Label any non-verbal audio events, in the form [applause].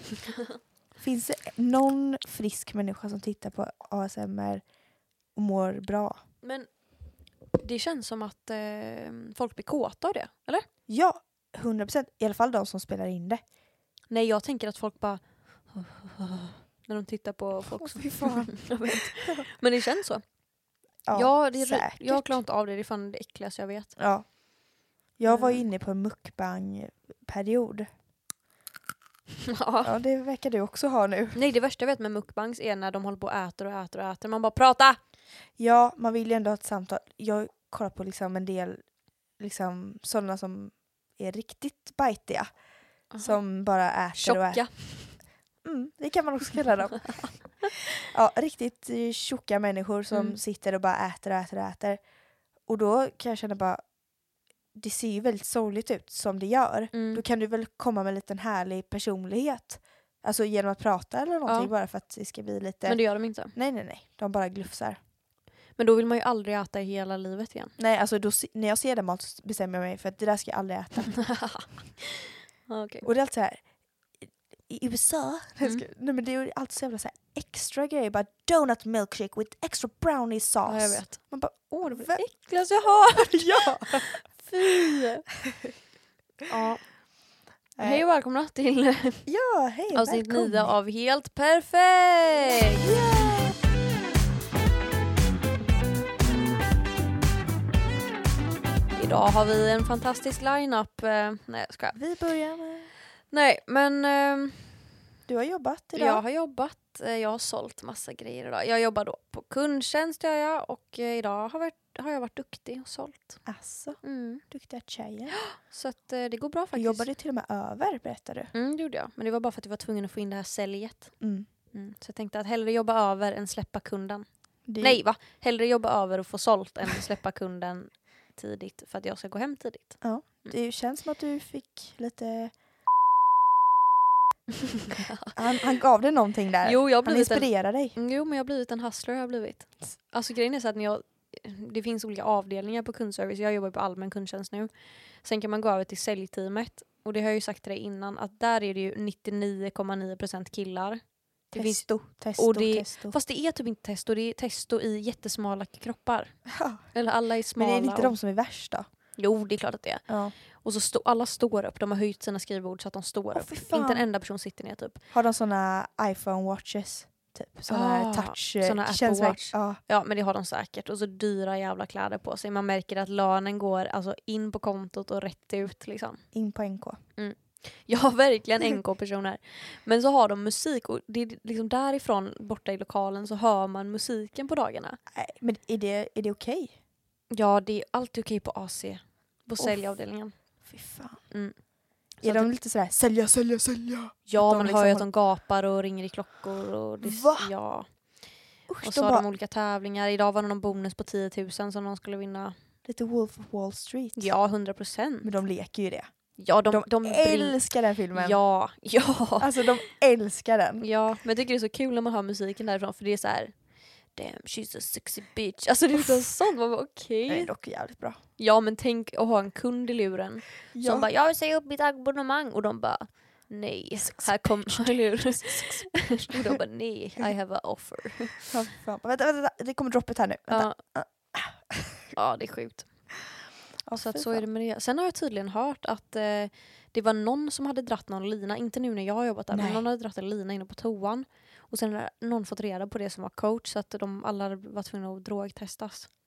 Finns det någon frisk människa som tittar på ASMR och mår bra? Men det känns som att eh, folk blir kåta av det, eller? Ja, 100 procent. I alla fall de som spelar in det. Nej, jag tänker att folk bara... [laughs] När de tittar på folk Åh, [laughs] [laughs] som... fy fan. jag vet. Men det känns så. Ja, Ja, det är, säkert. jag klarar inte av det. Det är fan det äckligaste jag vet. [laughs] Ja. Jag var ju Mm. inne på en mukbang-period. ja. Ja, det verkar du också ha nu. Nej, det värsta jag vet med mukbangs är när de håller på och äter och äter och äter. Man bara prata! Ja, man vill ju ändå ha ett samtal. Jag kollar på liksom en del liksom sådana som är riktigt bajtiga. Som bara äter och äter. Tjocka. Mm, det kan man också kalla [laughs] dem. ja, riktigt eh, tjocka människor som Mm. sitter och bara äter och äter och äter. Och då kan jag känna bara, det ser ju väldigt sorgligt ut som det gör. Mm. Då kan du väl komma med en liten härlig personlighet. Alltså genom att prata eller någonting Ja. bara för att det ska bli lite... Men det gör de inte. Nej, nej, nej. De bara glufsar. Men då vill man ju aldrig äta i hela livet igen. Nej, alltså då, se- när jag ser den mat så bestämmer jag mig för att det där ska jag aldrig äta. Ja, Okej. Och det är alltid så här. I i USA, [laughs] Mm. nej men det är ju alltid så jävla så här extra grejer. Bara donut milkshake with extra brownie sauce. Ja, jag vet. Man bara, åh det Det var äckligaste jag har! ja! Fy! ja. Hej och välkomna till Ja, hej, avsnitt välkommen. 9 av Helt Perfekt! Yeah! Idag har vi en fantastisk line-up. Eh, nej, jag skojar. Vi börjar med, Nej, men ehm, du har jobbat idag. Jag har jobbat, eh, jag har sålt massa grejer idag. Jag jobbar då på kundtjänst gör jag och eh, idag har, varit, har jag varit duktig och sålt. Alltså, Mm. duktiga tjejer. Så att eh, det går bra Du faktiskt. jobbade till och med över berättar du. Mm, det gjorde jag. Men det var bara för att jag var tvungen att få in det här säljet. Mm. Mm. Så jag tänkte att hellre jobba över än släppa kunden. Det- Nej va? Hellre jobba över och få sålt än släppa kunden tidigt för att jag ska gå hem tidigt. Det känns som att du fick lite... [laughs] Han, han gav dig någonting där. Jo, jag har han blivit en inspirerar dig. Mm, Jo, men jag har blivit en hustler. Har jag blivit. Alltså grejen är så att när jag, det finns olika avdelningar på kundservice. Jag jobbar ju på allmän kundtjänst nu. Sen kan man gå över till säljteamet. Och det har jag ju sagt till dig innan att där är det ju 99,9% killar. Det finns, Testo, testo, och det- testo. fast det är typ inte testo, det är testo i jättesmala kroppar. Ja. Eller alla är Men smala. är det inte och, de som är värst då? Jo, det är klart att det är. Ja. Och så stå, alla står upp, de har höjt sina skrivbord så att de står Åh, upp. fy fan. Inte en enda person sitter ner typ. Har de såna iPhone watches? Typ såna här Ah, touch... såna Apple känns verk- Watch. Ja. Ja men det har de säkert. Och så dyra jävla kläder på sig. Man märker att lönen går alltså, in på kontot och rätt ut liksom. [laughs] In på NK. Jag har verkligen NK-personer. Men så har de musik och det är liksom därifrån borta i lokalen så hör man musiken på dagarna. Nej, men är det, är det okej? Ja det är alltid okej på AC. På säljavdelningen. Fy fan. Mm. Så Är att de det- lite sådär sälja, sälja, sälja? Ja de man liksom hör ju att håller- de gapar och ringer i klockor. Och det, Va? Ja. Usch, Och de så har bara de olika tävlingar. Idag var det någon bonus på 10 000 som de skulle vinna. lite Wolf of Wall Street. Ja 100 procent. Men de leker ju det. Ja de, De, de, de brin- älskar den filmen. Ja, [laughs] ja. Alltså de älskar den. Ja, men jag tycker det är så kul när man hör musiken därifrån för det är så här Damn, she's a sexy bitch. Alltså det är liksom sånt. Man bara okej. Den är dock jävligt bra. Ja men tänk att ha en kund i luren Ja. som bara jag vill säga upp mitt abonnemang och de bara nej, [laughs] här kommer eller hur? Och de bara nej, I have a offer. Ja, fy fan. Vänta, vänta, vänta, det kommer droppet här nu. Vänta. Ja. ja det är sjukt. Ja, Så, att fy så är fan. det med det. Sen har jag tydligen hört att eh, det var någon som hade dratt någon lina, inte nu när jag har jobbat där, Nej. men någon hade dratt en lina inne på toan. Och sen har någon fått reda på det som var coach så att de alla var tvungna att drogtestas.